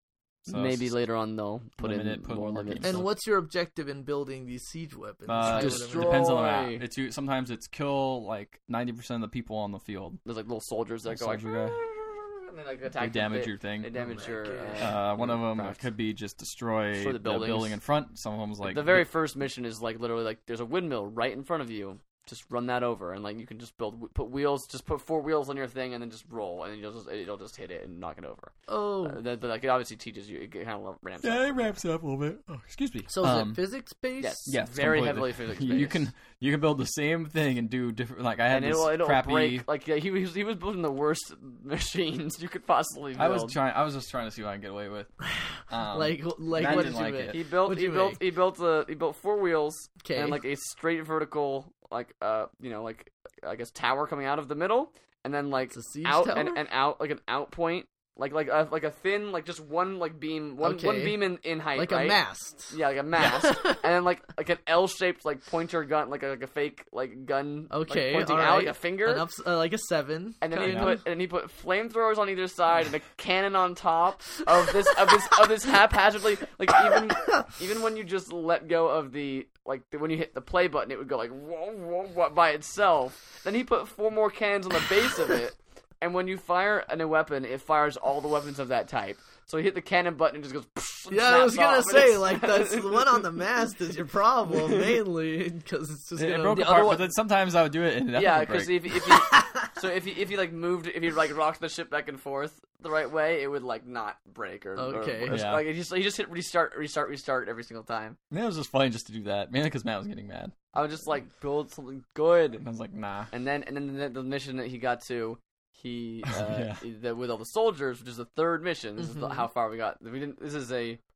So it's Maybe just- later on they'll put in Limited, put more more limits. games. and so- what's your objective in building these siege weapons? Uh, I would it Destroy- imagine. depends on the map. Destroy. It's you, sometimes it's kill like ninety percent of the people on the field. There's like little soldiers that Little go like, soldier and they like attack. They you. damage They- your thing. They damage your. Uh, one of them crafts. could be just destroy, Destroy the the, buildings. building in front. Some of them's like the very first mission is like literally like there's a windmill right in front of you. Just run that over, and like you can just build, put wheels, just put four wheels on your thing, and then just roll, and you'll just it'll just hit it and knock it over. Oh, Uh, that, but like it obviously teaches you, it kind of ramps up. Yeah, it ramps it up a little bit. Oh, excuse me. so is Um, it physics based? Yes. yeah, it's Very completely- heavily physics. You can you can build the same thing and do different. Like I had And this it'll, it'll crappy. break like yeah, he was he was building the worst machines you could possibly build. I was trying. I was just trying to see what I can get away with. Um, Like like Matt what did didn't you like make? it. he built What'd he you built make? he built a he built four wheels Okay. and like a straight vertical like uh you know like I guess tower coming out of the middle and then like It's a siege out tower? and and out like an out point like like a like a thin like just one like beam one one Okay. beam in in height like right? a mast. Yeah, like a mast, and then like like an L-shaped like pointer gun, like a, like a fake like gun, like, Okay, pointing all out like right. a finger, An ups- uh, like a seven. and then he Kinda. put and he put flamethrowers on either side and a cannon on top of this of this of this haphazardly like even even when you just let go of the like the- when you hit the play button it would go like whoa, whoa, whoa, by itself. Then he put four more cannons on the base of it, and when you fire an- a weapon, it fires all the weapons of that type. So you hit the cannon button and it just goes. psh, and Yeah, I snaps was gonna off, and say it's- like that's the one on the mast is your problem mainly because it's just it, it gonna broke the apart, other but then sometimes I would do it and it yeah, would break. because if if you so if you if you like moved if you like rocked the ship back and forth the right way, it would like not break or or- Okay. or- Yeah. like you just you just hit restart restart restart every single time. And it was just funny just to do that, mainly because Matt was getting mad. I would just like build something And good, I was like, nah. and then and then the, the mission that he got to. He uh, Yeah. the, with all the soldiers, which is the third mission. This is the, Mhm. how far we got. We didn't. This is a